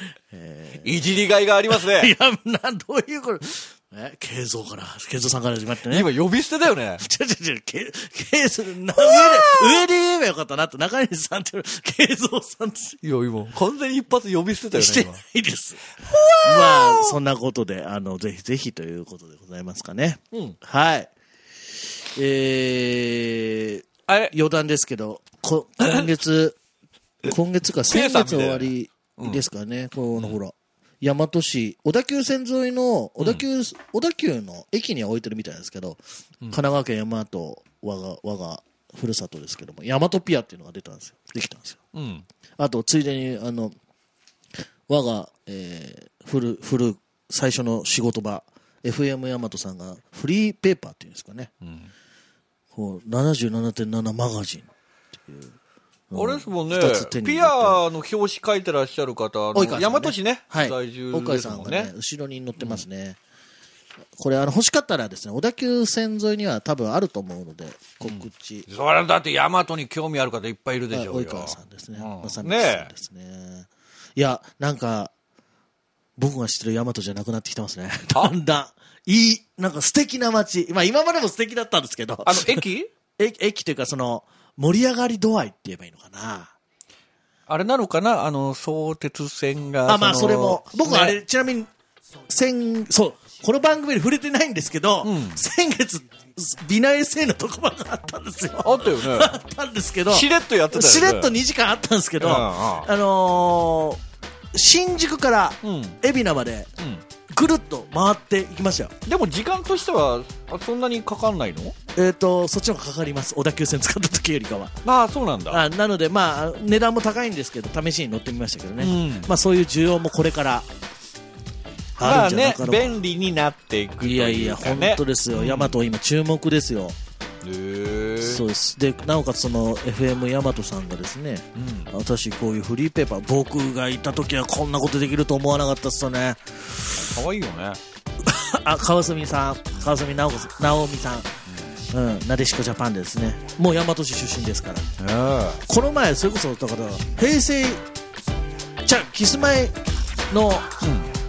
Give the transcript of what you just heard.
いじりがいがありますいね。や、なん、どういうこと、え、慶三から、慶三さんから始まってね。今呼び捨てだよね。ちょちょちょ、け、けいぞ、な、上で、上で言えばよかったなって、中西さんって、けいぞうさんっていや、今、完全に一発呼び捨てたよしてね、な今。いです。まあ、そんなことで、あの、ぜひぜひということでございますかね。うんはい。えー、あれ余談ですけど、こ、今月、今月 か、ペ先ーさん月終わりですかね、このほら、大和市、小田急線沿いの、小田急、小田急の駅には置いてるみたいですけど、神奈川県大和、我が、我が、ふるさとですけども、大和ピアっていうのが出たんですよ。できたんですよ。うん。あと、ついでに、あの、我が、えー、古、古、最初の仕事場、FM 大和さんが、フリーペーパーっていうんですかね。こう77.7マガジン。あれですもんね二つ、手に入れてピアの表紙書いてらっしゃる方、あの及川さん大ね和市ね、はい。在及住川ですさんもんがねね、。後ろに乗ってますね。これ、あの、欲しかったらですね、小田急線沿いには多分あると思うので、告知。それはだって大和に興味ある方いっぱいいるではいしょう及よ川。さんですね。うんまさみちさんですね。いや、なんか、僕が知ってる大和じゃなくなってきてますね。だんだん。いい、なんか素敵な街。まあ今までも素敵だったんですけど、あの、 駅え駅というかその、盛り上がり度合いって言えばいいのかな。あれなのかなあの、相鉄線が。あ、まあのそれも。僕はあれ、ねちなみに、先、そう、この番組で触れてないんですけど、先月、美内生の特番があったんですよ。あったよね あったんですけど。しれっとやってたよねしれっと2時間あったんですけど、うんうんあのー新宿からうん海老名まで、ぐるっと回っていきましたよ。でも時間としては、あそんなにかかんないのえっ、と、そっちの方がかかります。小田急線使った時よりかは。ああ、そうなんだ。あなので、まあ、値段も高いんですけど、試しに乗ってみましたけどね。うんまあ、そういう需要もこれから、まあるんあじゃなねかろう、か。便利になっていくといやいや、うか本ね当ですよ。ヤマト今注目ですよ。へーそうです。で、なおかつその FM ヤマトさんがですね、うん私こういうフリーペーパー、僕がいた時はこんなことできると思わなかったっすよね。 可愛いよね。あ、川澄さん、川澄直子直美さん。うん、なでしこジャパンですね。もう大和市出身ですから。この前、それこそ、だから、平成、じゃあキスマイの